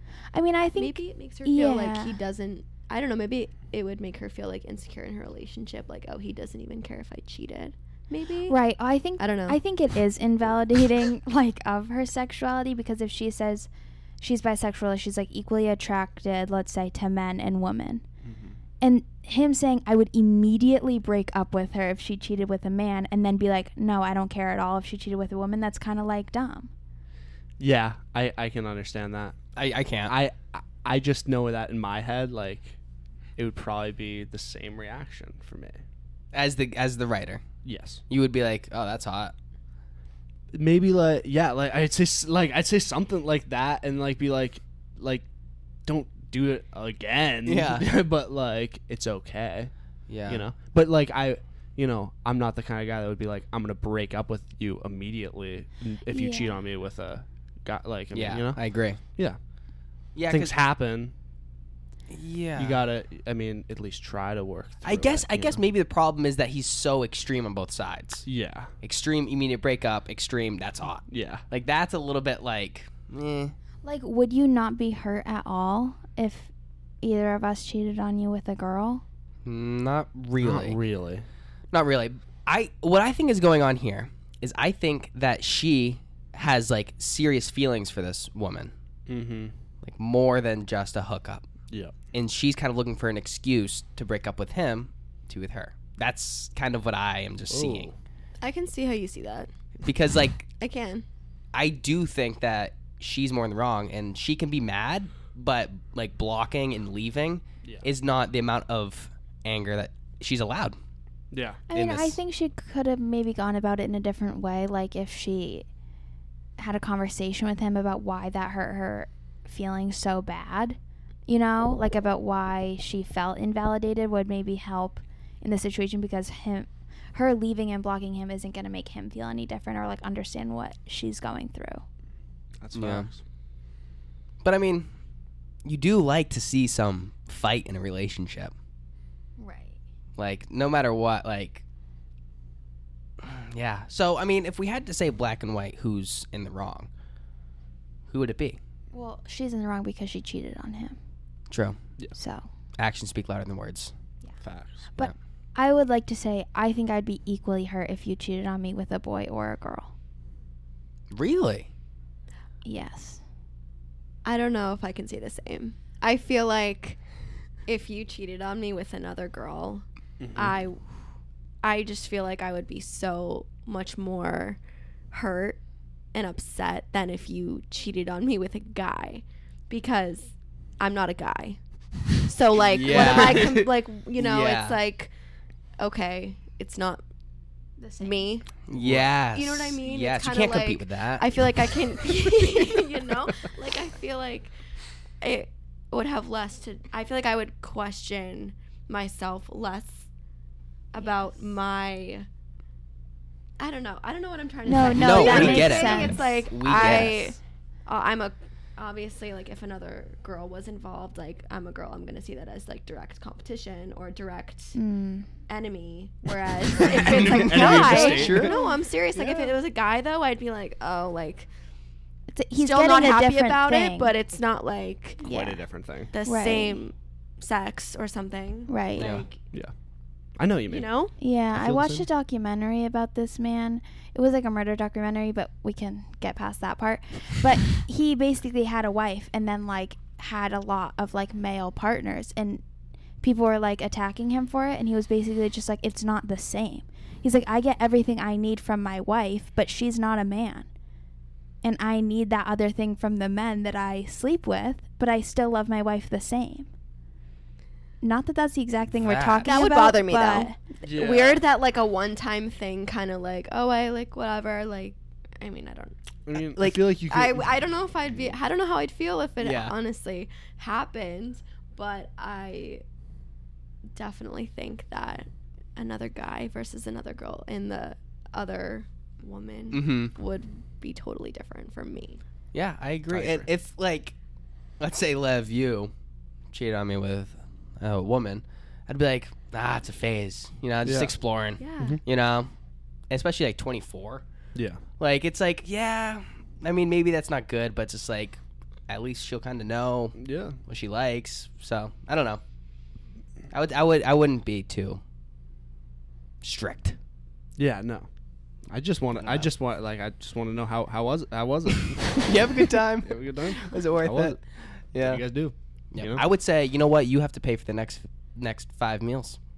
I mean, I think maybe it makes her feel like yeah. he doesn't. I don't know. Maybe it would make her feel like insecure in her relationship. Like, oh, he doesn't even care if I cheated. Maybe. right. I think I don't know. I think it is invalidating like of her sexuality because if she says she's bisexual, she's like equally attracted, let's say, to men and women. Mm-hmm. And him saying I would immediately break up with her if she cheated with a man and then be like, "No, I don't care at all if she cheated with a woman." That's kind of like dumb. Yeah, I I can understand that. I, I can't. I I- I just know that in my head, like it would probably be the same reaction for me. as the as the writer, Yes. you would be like, "Oh, that's hot." Maybe like yeah, like I'd say s- like I'd say something like that, and like be like like don't do it again. Yeah. but like it's okay, Yeah. you know. But like I. You know, I'm not the kind of guy that would be like, I'm gonna break up with you immediately if you Yeah. cheat on me with a guy. Like, I mean, yeah. you know, I agree. Yeah. Yeah. things 'cause- happen. yeah. You gotta, I mean, at least try to work. I through guess it, I you guess know? maybe the problem is that he's so extreme on both sides. Yeah. Extreme immediate breakup, extreme that's hot. Yeah. Like that's a little bit like eh. Like, would you not be hurt at all if either of us cheated on you with a girl? not really. Not really. not really. I what I think is going on here is I think that she has like serious feelings for this woman, Mm-hmm. like more than just a hookup. Yeah. and she's kind of looking for an excuse to break up with him to with her. That's kind of what I am just seeing. I can see how you see that. Because like I can. I do think that she's more in the wrong and she can be mad, but like blocking and leaving Yeah. is not the amount of anger that she's allowed. Yeah. I in mean, I this- think she could have maybe gone about it in a different way. Like if she had a conversation with him about why that hurt her feelings so bad, you know, like about why she felt invalidated would maybe help in the situation because him, her leaving and blocking him isn't going to make him feel any different or like understand what she's going through. That's Yeah. facts. But I mean, you do like to see some fight in a relationship. Right. Like no matter what, like yeah. So I mean, if we had to say black and white who's in the wrong, who would it be? Well, she's in the wrong because she cheated on him. True. So Actions speak louder than words. Facts. I would like to say I think I'd be equally hurt if you cheated on me with a boy or a girl. Really? Yes. I don't know if I can say the same. I feel like if you cheated on me with another girl, Mm-hmm. I I just feel like I would be so much more hurt and upset than if you cheated on me with a guy because I'm not a guy. So like what am I Yeah. com- like you know Yeah. it's like okay, it's not the same. me. Yes. You know what I mean? It's Yes, you kinda can't compete like- with that. I feel like I can, you know, like I feel like it would have less to. I feel like I would question myself less about my. I don't know. I don't know what I'm trying to No, say. no, No, that I'm we get it. saying It's like We get I, it. uh, I'm a obviously like if another girl was involved, like I'm a girl, I'm gonna see that as like direct competition or direct Mm. enemy. Whereas if it's like Enemy a of the guy, state. Sure. no, I'm serious. Like if it was a guy though, I'd be like, oh, like It's a- he's still getting not a happy different about thing. it, but it's not like yeah, different thing. the Right. same sex or something. right. Yeah. Like Yeah. I know you mean. You know? Yeah, I I, feel the watched same. a documentary about this man. It was like a murder documentary, but we can get past that part. But he basically had a wife and then like had a lot of like male partners and people were like attacking him for it and he was basically just like it's not the same. He's like I get everything I need from my wife, but she's not a man. And I need that other thing from the men that I sleep with, but I still love my wife the same. Not that that's the exact thing we're That- talking about. That would bother me, but- though. Weird that like a one time thing kind of like, oh, I like whatever. Like, I mean, I don't. I mean, like, I feel like you I, could. I don't know if I'd be I don't know how I'd feel if it Yeah. honestly happened, but I definitely think that another guy versus another girl and the other woman Mm-hmm. would be totally different for me. Yeah, I agree. I And agree. if like, let's say Lev, you cheated on me with a woman, I'd be like, ah, it's a phase. You know, just Yeah. exploring. Yeah. You know, especially like 24. yeah. Like it's like, yeah. I mean, maybe that's not good, but just like, at least she'll kind of know Yeah. what she likes. So I don't know. I would, I would, I wouldn't be too strict. Yeah. No. I just want to. I No. just want. Like. I just want to know how. How was it? How was it? you have a good time. Have a good time. Was it worth How was it? it? Yeah. You guys do. Yeah. You know? I would say, you know what? You have to pay for the next next five meals,